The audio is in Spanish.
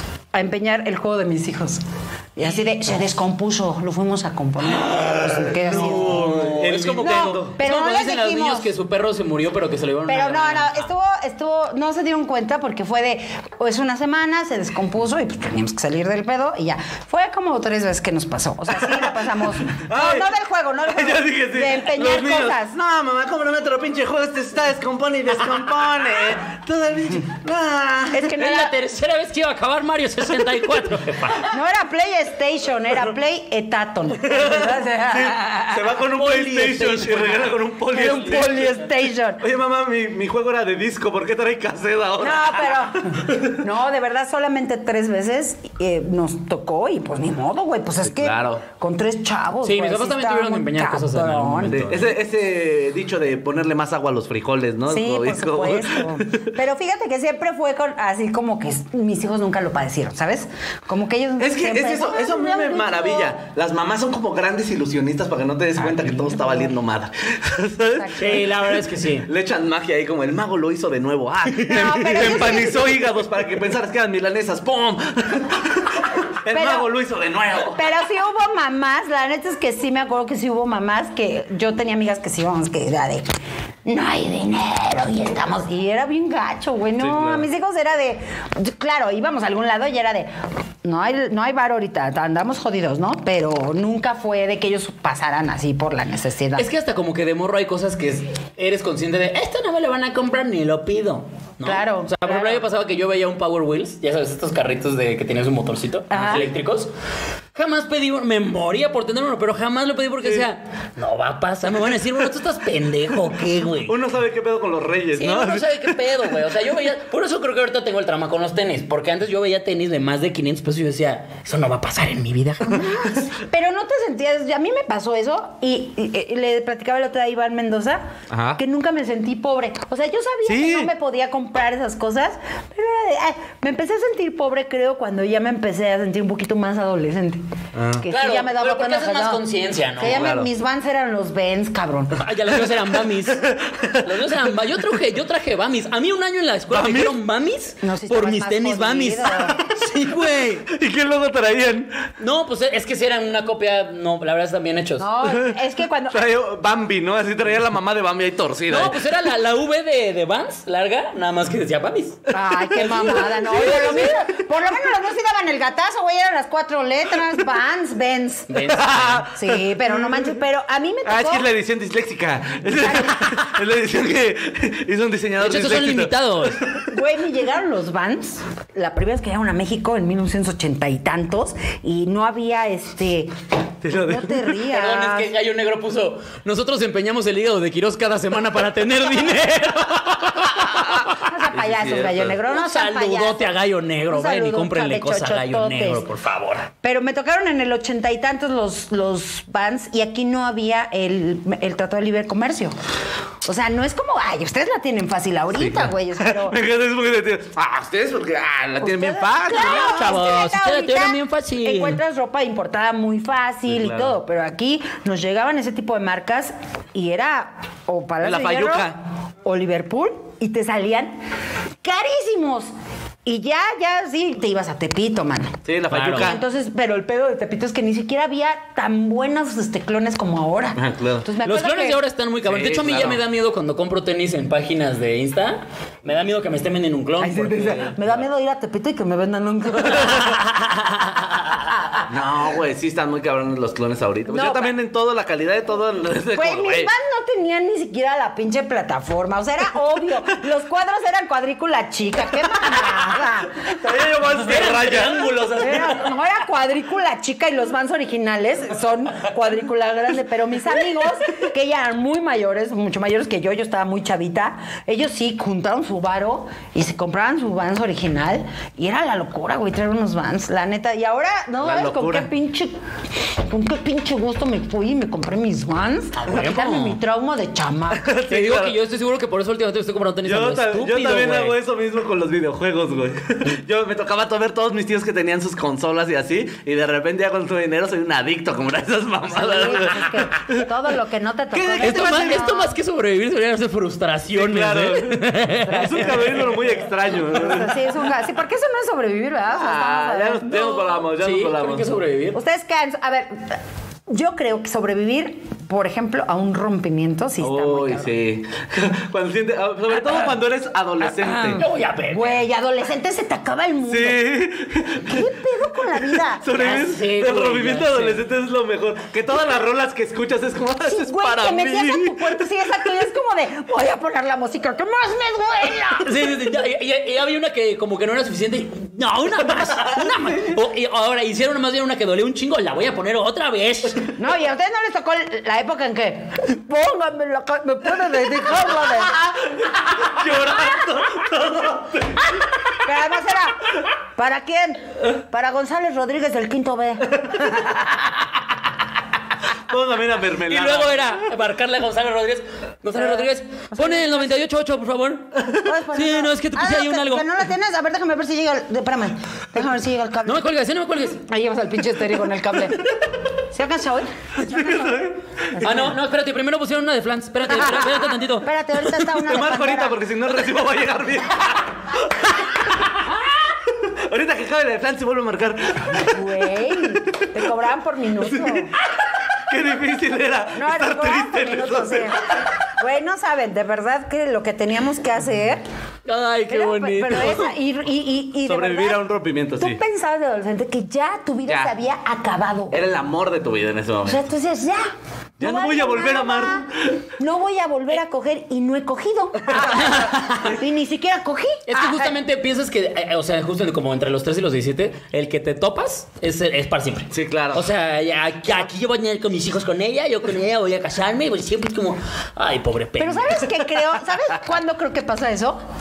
a empeñar el juego de mis hijos. Y así de, se descompuso, lo fuimos a componer. Pues, ¿qué hacías? El es como Nintendo. cuando, No, pero es como no cuando les dicen a los dijimos. niños que su perro se murió, pero que se lo iban Pero no, no, estuvo, estuvo, no se dieron cuenta porque fue de, pues una semana, se descompuso y pues teníamos que salir del pedo y ya. Fue como tres veces que nos pasó. O sea, sí la pasamos. No, Ay. no del juego, no del juego. Yo dije sí. De empeñar Los niños, cosas. No, mamá, ¿cómo no meto lo pinche juego? Este se está descompone y descompone. Todo el pinche. Ah. Es que no Es la era, tercera vez que iba a acabar Mario 64. jefa. no era PlayStation, era Play Etaton. Se va con un PlayStation y regresa con un Era este. un este. PlayStation. Polystation. Oye, mamá, mi, mi juego era de disco. ¿Por qué trae cassette No, ahora? pero. No, de verdad, solamente tres veces eh, nos tocó y pues ni modo, güey. Pues es que. claro. Con tres chavos. Sí, mis güey, papás también estaba tuvieron que muy empeñar cosas en algún cabrón. momento. De- ese, ese dicho de ponerle más agua a los frijoles, ¿no? Sí, Lo por dijo. supuesto. Pero fíjate que siempre fue con, así como que s- mis hijos nunca lo padecieron, ¿sabes? Como que ellos. Es que es siempre, eso, eso a mí "Ah, me rico". maravilla. Las mamás son como grandes ilusionistas para que no te des cuenta que todo está valiendo madre. ¿Sabes? Sí, la verdad es que sí. Le echan magia ahí como el mago lo hizo de nuevo. Ah, te- pero te yo sí- empanizó hígados para que pensaras que eran milanesas. ¡Pum! El Pero- mago lo hizo de nuevo. Pero sí hubo mamás, la neta es que sí me acuerdo que sí hubo mamás que yo tenía amigas que sí íbamos que era de no hay dinero y estamos y era bien gacho, güey. No, a mis hijos era de claro, íbamos a algún lado y era de no hay no hay bar ahorita, andamos jodidos, ¿no? Pero nunca fue de que ellos pasaran así por la necesidad. Es que hasta como que de morro hay cosas que es- eres consciente de esto no me lo van a comprar ni lo pido. ¿no? Claro, O sea, por ejemplo, claro. a mí me pasaba que yo veía un Power Wheels, ya sabes, estos carritos de que tenías un motorcito Ajá. eléctricos. Jamás pedí uno, me moría por tener uno, pero jamás lo pedí porque decía, no va a pasar, me van a decir, bueno, tú estás pendejo, ¿o ¿qué, güey? Uno sabe qué pedo con los reyes, Sí, ¿no? uno no sabe qué pedo, güey. O sea, yo veía. Por eso creo que ahorita tengo el trauma con los tenis. Porque antes yo veía tenis de más de 500 pesos y yo decía, eso no va a pasar en mi vida jamás. Pero no te sentías, a mí me pasó eso y, y- y le platicaba el otro día a Iván Mendoza Ajá. que nunca me sentí pobre. O sea, yo sabía Sí. que no me podía comprar esas cosas, pero era de, "Ay", me empecé a sentir pobre creo cuando ya me empecé a sentir un poquito más adolescente. Que sí Claro, ya me daba pero porque cuenta, haces pues, más no. conciencia, ¿no? Que ya me- Ah. Claro. mis vans eran los Vans, cabrón. Ay, ya los míos eran mamis. Los míos eran mamis. Yo traje, yo traje bamis. A mí un año en la escuela me dijeron mamis No, sí por estabas mis más tenis bamis. jodido. Sí, güey. ¿Y qué luego traían? No, pues es que si eran una copia, no, la verdad están bien hechos. No, Ah, No, es que cuando... Traía Bambi, ¿no? Así traía la mamá de Bambi ahí torcida. pues era la, la V de, de Vans, larga, nada más que decía bamis. Ay, qué mamada, no. oye, lo mismo- por lo menos los míos sí daban el gatazo, güey, eran las cuatro letras, Vans, Vans. Vans. Sí, pero no manches, pero a mí me tocó... Ah, es que es la edición disléxica. Es, es la edición que hizo un De diseñador hecho, estos son disléxico. limitados. Güey, me llegaron los vans. La primera vez que llegaron a México en 1980 y tantos. Y no había este. No te rías. Perdón, es que Gallo Negro puso. Nosotros empeñamos el hígado de Quirós cada semana para tener dinero. No sean payasos, gallo negro. No Un sean saludote payasos. a Gallo Negro. Un Ven y saludo, cómprenle chale, cosas a Gallo chochototes. Negro, por favor. Pero me tocaron en el ochenta y tantos los, los vans y aquí no había el, el Tratado de Libre Comercio. O sea, no es como, ay, ustedes la tienen fácil ahorita, güey. pero- Me encanta eso porque te tiran, Ah, ustedes porque ah, la tienen bien Ustedes- fácil. Claro, ¿no, chavos? es que Ustedes la ahorita tuvieron bien fácil. Encuentras ropa importada muy fácil y todo, pero aquí nos llegaban ese tipo de marcas y era o Palacio La de Hierro Fayuca. o Liverpool y te salían carísimos. Y ya, ya, sí, te ibas a Tepito, mano. Sí, la Claro. payuca. Entonces, pero el pedo de Tepito es que ni siquiera había tan buenos este, clones como ahora. Ah, claro. Entonces, me Los acuerdo clones que- de ahora están muy cabrones. Sí, de hecho, a mí ya claro. me da miedo cuando compro tenis en páginas de Insta. Me da miedo que me estén vendiendo un clon. Ay, sí, porque- sí, sí. Me da miedo ir a Tepito y que me vendan un No, güey, sí están muy cabrones los clones ahorita. Pues No, yo también en todo, la calidad de todo. el- Pues como, mis güey. vans no tenían ni siquiera la pinche plataforma. O sea, era obvio. Los cuadros eran cuadrícula chica. ¡Qué mamada! Traía yo vans de Eran raya. triángulos así. Era- no era cuadrícula chica y los vans originales son cuadrícula grande. Pero mis amigos, que ya eran muy mayores, mucho mayores que yo, yo estaba muy chavita, ellos sí juntaron su varo y se compraban su vans original. Y era la locura, güey, traer unos vans, la neta. Y ahora, no La sabes locura. con qué pinche, con qué pinche gusto me fui y me compré mis vans. A Para huevo. quitarme mi trauma de chamaco. Te digo que yo estoy seguro que por eso últimamente me estoy comprando tenis a lo Yo, ta- yo estúpido, también güey. hago eso mismo con los videojuegos, güey. Yo me tocaba to- ver todos mis tíos que tenían sus consolas y así, y de repente ya con su dinero soy un adicto a comprar esas mamadas. güey. todo lo que no te tocó. ¿Qué- de qué Esto te vas más, a ir? esto más que sobrevivir deberían ser Sí, frustraciones. claro. ¿eh? es un cabello muy extraño. ¿no? Sí, es un ga- sí, porque eso no es sobrevivir, ¿verdad? O sea, Ah, estamos ya hablando- nos, ya nos volamos, ya sí, nos tienen volamos. que sobrevivir. Ustedes creen, a ver, yo creo que sobrevivir por ejemplo, a un rompimiento, sí está muy Uy, cabrón. sí. Cuando siente- ah, sobre todo cuando eres adolescente. Yo voy a ver. Güey, adolescente se te acaba el mundo. Sí. ¿Qué pedo con la Ya vida? sé, Sobrevives. El güey, rompimiento ya sé. adolescente es lo mejor. Que todas las rolas que escuchas es como, "Ah, Sí, eso es güey, para que mí. metías a tu cuarto, sí, exacto, y es como de, voy a poner la música que más me duela. Sí, sí, sí. Ya, ya- ya- ya había una que como que no era suficiente. y, No, una más. Una más. O- y ahora hicieron más bien una que dolió un chingo. La voy a poner otra vez. No, y a ustedes no les tocó la época en que póngame la ca- me puede dedicar la de. Llorando. Pero además era, ¿para quién? Para González Rodríguez del quinto B. Póngame una Y mermelada. luego era marcarle a Gonzalo Rodríguez. Gonzalo Rodríguez, pone el 98.8, por favor. Eh, ¿Puedes poner Sí, una- no, es que te Ah, puse ahí un que- algo. Que no la tienes, a ver, déjame ver si llega el. de- Espérame, déjame ver si llega el cable. No me cuelgues, ¿eh? no me cuelgues. Ahí llevas al pinche estéreo con el cable. ¿Se alcanza hoy? Ah, no, no, espérate, primero pusieron una de Flans. Espérate, espérate, espérate tantito. Espérate, ahorita está una. Te de marco ahorita Pandora. porque si no el recibo va a llegar bien. ahorita que acabe la de plan se vuelve a marcar. Güey, te cobraban por minuto. Qué difícil era No, te estar cobraban triste por en minuto, esos sí. Güey, no saben, de verdad que lo que teníamos que hacer. Ay, qué era- pues, bonito. Pero esa, y, y, y, y de Sobrevivir verdad, a un rompimiento, Tú sí. pensabas de adolescente que ya tu vida Ya. se había acabado. Era el amor de tu vida en ese O momento. sea, tú decías, ya. Ya no va voy a haber volver a nada, amar. No voy a volver a coger y no he cogido. y ni siquiera cogí. Es que justamente piensas que, eh, eh, o sea, justo como entre los 3 y los 17, el que te topas es, es para siempre. Sí, claro. O sea, ya- aquí, aquí yo voy a tener con mis hijos con ella, yo con ella voy a casarme, y voy siempre es como, ay, pobre Pero pendejo. ¿sabes qué creo? ¿Sabes cuándo creo que pasa eso?